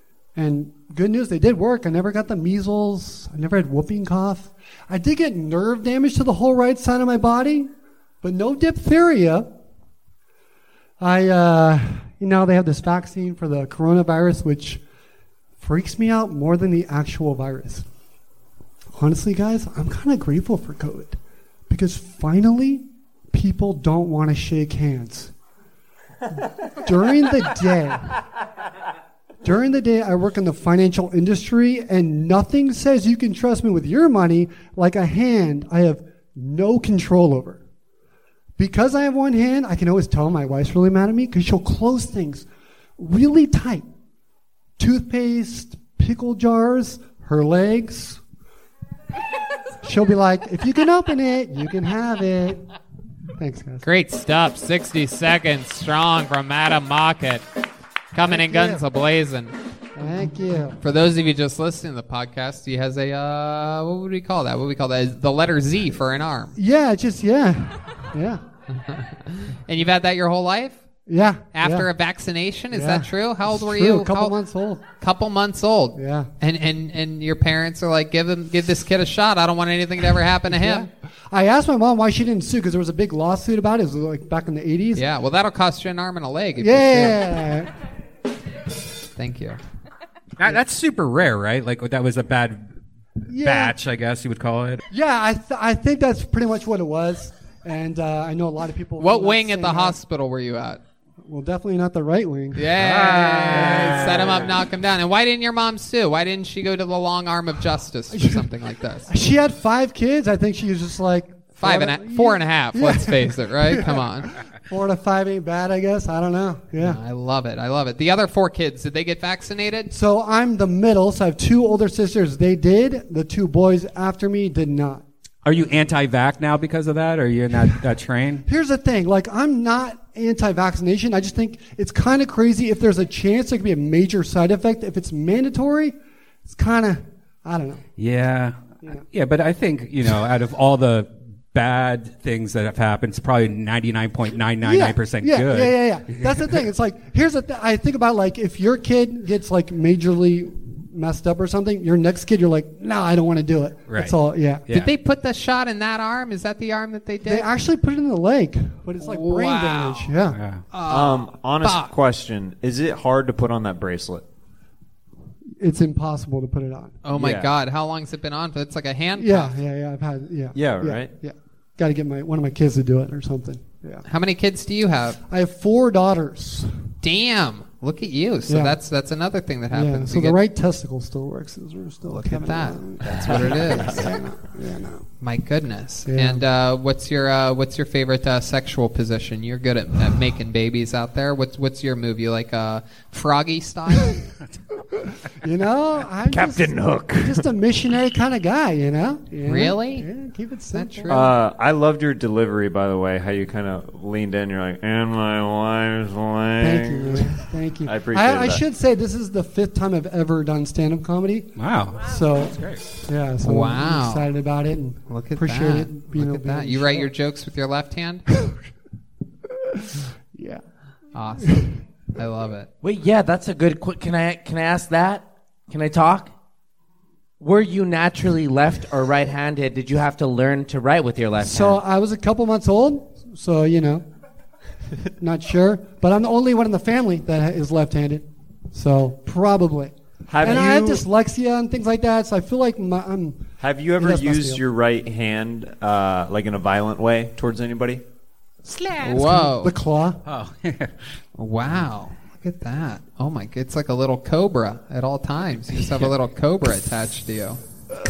and good news, they did work. I never got the measles. I never had whooping cough. I did get nerve damage to the whole right side of my body, but no diphtheria. I, uh, you know, they have this vaccine for the coronavirus, which freaks me out more than the actual virus. Honestly, guys, I'm kind of grateful for COVID because finally people don't want to shake hands. During the day, during the day, I work in the financial industry, and nothing says you can trust me with your money like a hand I have no control over. Because I have one hand, I can always tell my wife's really mad at me because she'll close things really tight toothpaste, pickle jars, her legs. She'll be like, if you can open it, you can have it. Thanks, guys. Great stuff. 60 seconds strong from Adam Mockett. Coming in guns a blazing. Thank you. For those of you just listening to the podcast, he has a, uh, what would we call that? What would we call that? The letter Z for an arm. Yeah, it's just, yeah. Yeah. And you've had that your whole life? Yeah. After yeah. a vaccination? Is Yeah. that true? How old It's were true, you? a couple How- months old. Couple months old. Yeah. And and and your parents are like, give him, give this kid a shot. I don't want anything to ever happen to him. I asked my mom why she didn't sue because there was a big lawsuit about it. It was like back in the 80s. Yeah. Well, that'll cost you an arm and a leg. if you Yeah. sue. Thank you. That, that's super rare, right? Like that was a bad batch, I guess you would call it. Yeah, I, th- I think that's pretty much what it was. And uh, I know a lot of people. What I'm not wing at saying the that- hospital were you at? Well, definitely not the right wing. Yeah. Set him up, knock him down. And why didn't your mom sue? Why didn't she go to the long arm of justice or something like this? She had five kids. I think she was just like Five four and to- a, four and a half. Yeah. Let's face it, right? Come Yeah. on. Four to five ain't bad, I guess. I don't know. Yeah. I love it. I love it. The other four kids, did they get vaccinated? So I'm the middle. So I have two older sisters. They did. The two boys after me did not. Are you anti-vac now because of that? Or are you in that, that train? Here's the thing. Like, I'm not anti-vaccination. I just think it's kind of crazy if there's a chance there could be a major side effect. If it's mandatory, it's kind of, I don't know. Yeah. yeah. but I think, you know, out of all the bad things that have happened, it's probably 99.999% yeah, good. Yeah, yeah, yeah. That's the thing. It's like here's the th- I think about like if your kid gets like majorly messed up or something, your next kid you're like, no, I don't want to do it. That's all. Yeah. Did they put the shot in that arm? Is that the arm that they did? They actually put it in the leg, but it's like brain Wow. damage. Yeah. um, honest fuck. question: Is it hard to put on that bracelet? It's impossible to put it on. Oh my Yeah. God! How long's it been on for? It's like a handcuff. Yeah, yeah, yeah. I've had yeah. Yeah, right? Yeah. Got to get my one of my kids to do it or something. Yeah. How many kids do you have? I have four daughters. Damn! Look at you. So Yeah. that's that's another thing that Yeah. happens. So You the get- right testicle still works. We're still Look at having that. one. That's what it is. Yeah, no, yeah, no. My goodness. Yeah. And uh, what's your uh, what's your favorite uh, sexual position? You're good at, at making babies out there. What's what's your move? You like uh, froggy style? You know, I'm Captain just, Hook. just a missionary kind of guy. You know. Yeah. Really? Yeah. Keep it simple. Uh, I loved your delivery, by the way. How you kind of leaned in. You're like, "And my wife's Thank you. leg." man. Thank you. I appreciate I, I that. should say this is the fifth time I've ever done stand-up comedy. Wow. So That's great. Yeah. So Wow. I'm excited about it and Look at appreciate that. it. Being able Look at to be on that. the You write show. your jokes with your left hand. yeah. Awesome. I love it. Wait, yeah, that's a good. Qu- can I can I ask that? Can I talk? Were you naturally left or right-handed? Did you have to learn to write with your left So I was a couple months old. So you know, not sure, but I'm the only one in the family that is left-handed. So probably. Have and I have you- dyslexia and things like that, so I feel like my, I'm. Have you ever That's my used skill. your right hand uh, like in a violent way towards anybody? Slap. Whoa. The claw. Oh. Wow. Look at that. Oh my god. It's like a little cobra at all times. You just have a little cobra attached to you.